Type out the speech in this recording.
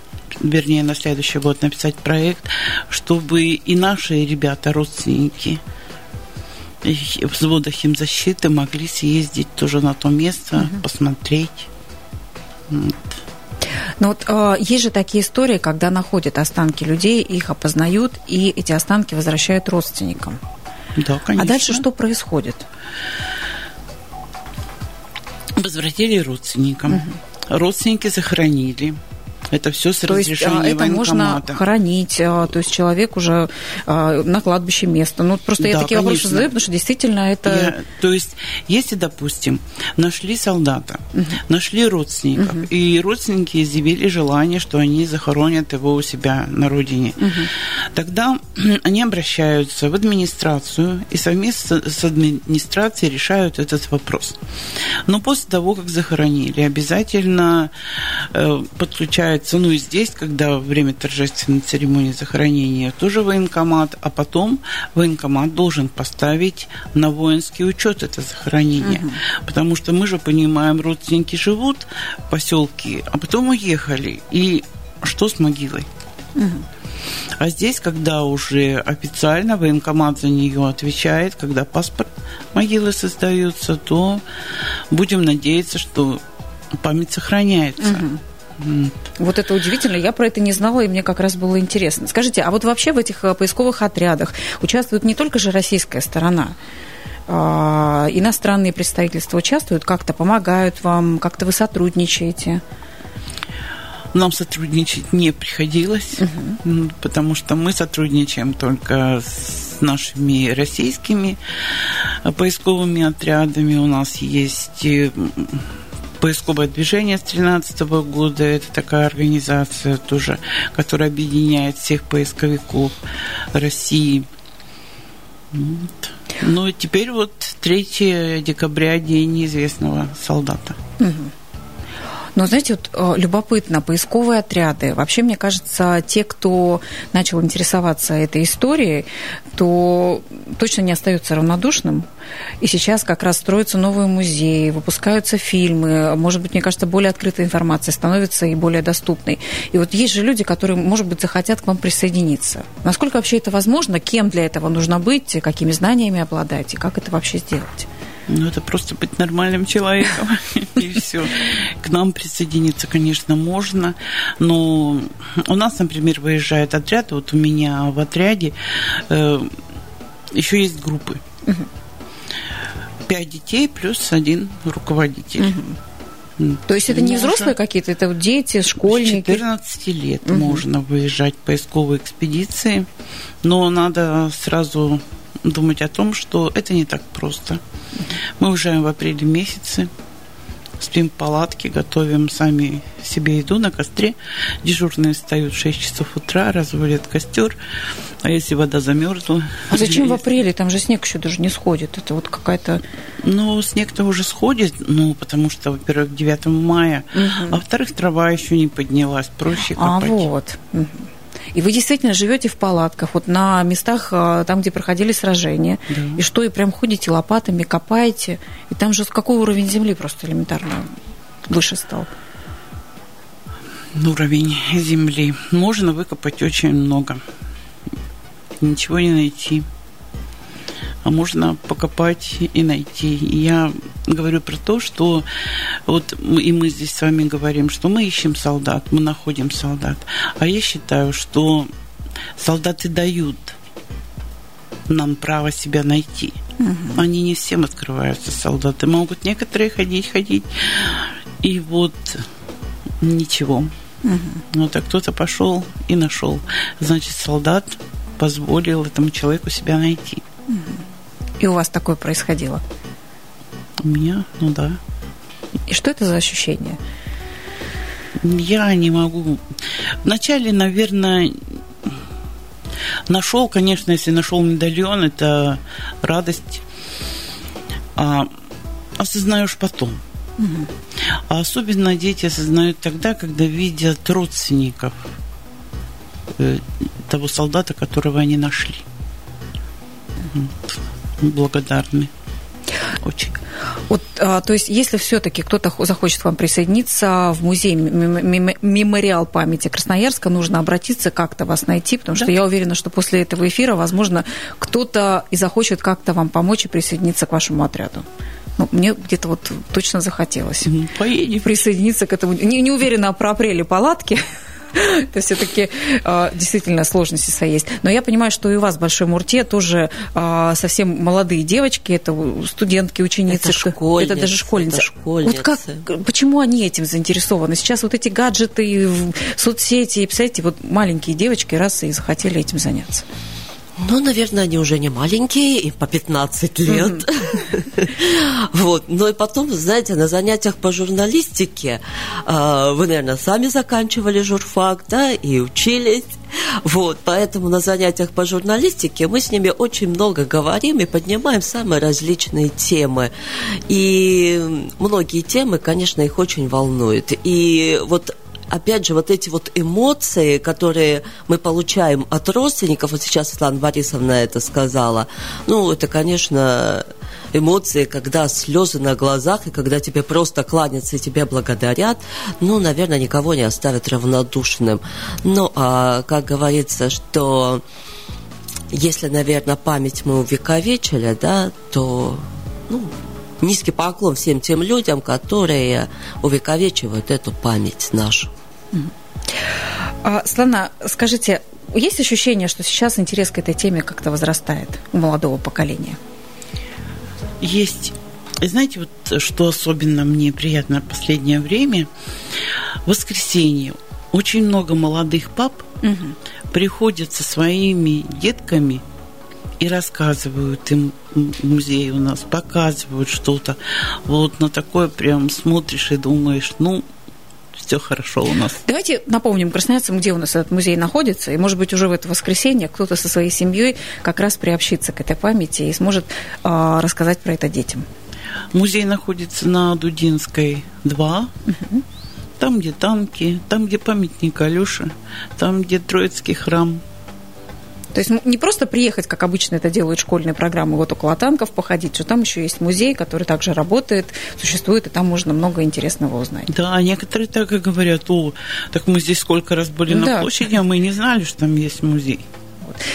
вернее, на следующий год написать проект, чтобы и наши ребята, родственники взвода химзащиты могли съездить тоже на то место, угу. посмотреть. Вот. Но вот э, есть же такие истории, когда находят останки людей, их опознают, и эти останки возвращают родственникам. Да, конечно. А дальше что происходит? Возвратили родственникам. Угу. Родственники захоронили. Это все с то разрешения есть, это можно хоронить, а, то есть человек уже а, на кладбище место. Ну, просто да, я такие конечно. вопросы задаю, потому что действительно это... Я, то есть, если, допустим, нашли солдата, угу. нашли родственников, угу. и родственники изъявили желание, что они захоронят его у себя на родине, угу. тогда они обращаются в администрацию и совместно с администрацией решают этот вопрос. Но после того, как захоронили, обязательно э, подключают получается, ну и здесь, когда во время торжественной церемонии захоронения тоже военкомат, а потом военкомат должен поставить на воинский учет это захоронение. Угу. Потому что мы же понимаем, родственники живут в поселке, а потом уехали. И что с могилой? Угу. А здесь, когда уже официально военкомат за нее отвечает, когда паспорт могилы создается, то будем надеяться, что память сохраняется. Угу. Вот это удивительно. Я про это не знала, и мне как раз было интересно. Скажите, а вот вообще в этих э, поисковых отрядах участвует не только же российская сторона? А, иностранные представительства участвуют, как-то помогают вам, как-то вы сотрудничаете? Нам сотрудничать не приходилось, угу. потому что мы сотрудничаем только с нашими российскими э, поисковыми отрядами. У нас есть э, поисковое движение с 2013 года. Это такая организация тоже, которая объединяет всех поисковиков России. Вот. Ну, теперь вот 3 декабря, День неизвестного солдата. Угу. Но, знаете, вот э, любопытно, поисковые отряды. Вообще, мне кажется, те, кто начал интересоваться этой историей, то точно не остается равнодушным. И сейчас как раз строятся новые музеи, выпускаются фильмы. Может быть, мне кажется, более открытая информация становится и более доступной. И вот есть же люди, которые, может быть, захотят к вам присоединиться. Насколько вообще это возможно? Кем для этого нужно быть? Какими знаниями обладать? И как это вообще сделать? Ну, это просто быть нормальным человеком, и все. К нам присоединиться, конечно, можно, но у нас, например, выезжает отряд, вот у меня в отряде э, еще есть группы. Пять детей плюс один руководитель. То есть это не можно... взрослые какие-то, это вот дети, школьники? С 14 лет угу. можно выезжать в поисковые экспедиции, но надо сразу думать о том, что это не так просто. Мы уезжаем в апреле месяце, спим в палатке, готовим сами себе еду на костре. Дежурные встают в 6 часов утра, разводят костер. А если вода замерзла? А зачем в апреле? Там же снег еще даже не сходит. Это вот какая-то... Ну, снег-то уже сходит, ну, потому что, во-первых, 9 мая, угу. а во-вторых, трава еще не поднялась, проще а, копать. А, вот. И вы действительно живете в палатках, вот на местах, а, там, где проходили сражения. Да. И что, и прям ходите лопатами, копаете. И там же какой уровень земли просто элементарно выше стал? Уровень земли. Можно выкопать очень много. Ничего не найти можно покопать и найти. я говорю про то, что вот и мы здесь с вами говорим, что мы ищем солдат, мы находим солдат. А я считаю, что солдаты дают нам право себя найти. Угу. Они не всем открываются, солдаты. Могут некоторые ходить, ходить, и вот ничего. Угу. Вот а кто-то пошел и нашел. Значит, солдат позволил этому человеку себя найти. Угу. И у вас такое происходило? У меня, ну да. И что это за ощущение? Я не могу. Вначале, наверное, нашел, конечно, если нашел медальон, это радость. А осознаешь потом. Угу. А особенно дети осознают тогда, когда видят родственников э, того солдата, которого они нашли благодарны. Очень. Вот, а, то есть, если все-таки кто-то захочет к вам присоединиться в музей мемориал памяти Красноярска, нужно обратиться, как-то вас найти, потому да. что я уверена, что после этого эфира, возможно, кто-то и захочет как-то вам помочь и присоединиться к вашему отряду. Ну, мне где-то вот точно захотелось Поедем. присоединиться к этому. Не, не уверена про апреле палатки, то все-таки а, действительно сложности свои есть. Но я понимаю, что и у вас в Большой Мурте тоже а, совсем молодые девочки, это студентки, ученицы. Это школьницы. Это даже школьницы. Это школьницы. Вот как, почему они этим заинтересованы? Сейчас вот эти гаджеты, соцсети, и, представляете, вот маленькие девочки раз и захотели этим заняться. Ну, наверное, они уже не маленькие, им по 15 лет. Вот. Но и потом, знаете, на занятиях по журналистике а, вы, наверное, сами заканчивали журфак, да, и учились. Вот, поэтому на занятиях по журналистике мы с ними очень много говорим и поднимаем самые различные темы. И многие темы, конечно, их очень волнуют. И вот опять же, вот эти вот эмоции, которые мы получаем от родственников, вот сейчас Светлана Борисовна это сказала, ну, это, конечно, эмоции, когда слезы на глазах, и когда тебе просто кланятся и тебя благодарят, ну, наверное, никого не оставят равнодушным. Ну, а как говорится, что если, наверное, память мы увековечили, да, то, ну, низкий поклон всем тем людям, которые увековечивают эту память нашу. А, Слана, скажите, есть ощущение, что сейчас интерес к этой теме как-то возрастает у молодого поколения? Есть. И знаете, вот что особенно мне приятно в последнее время? В воскресенье очень много молодых пап угу. приходят со своими детками и рассказывают им музей у нас, показывают что-то. Вот на такое прям смотришь и думаешь, ну, все хорошо у нас. Давайте напомним красноярцам, где у нас этот музей находится, и, может быть, уже в это воскресенье кто-то со своей семьей как раз приобщится к этой памяти и сможет э, рассказать про это детям. Музей находится на Дудинской 2. Угу. Там, где танки, там, где памятник Алёше, там, где Троицкий храм. То есть не просто приехать, как обычно это делают школьные программы, вот около танков походить, что там еще есть музей, который также работает, существует, и там можно много интересного узнать. Да, некоторые так и говорят, о, так мы здесь сколько раз были да. на площади, а мы не знали, что там есть музей. Вот.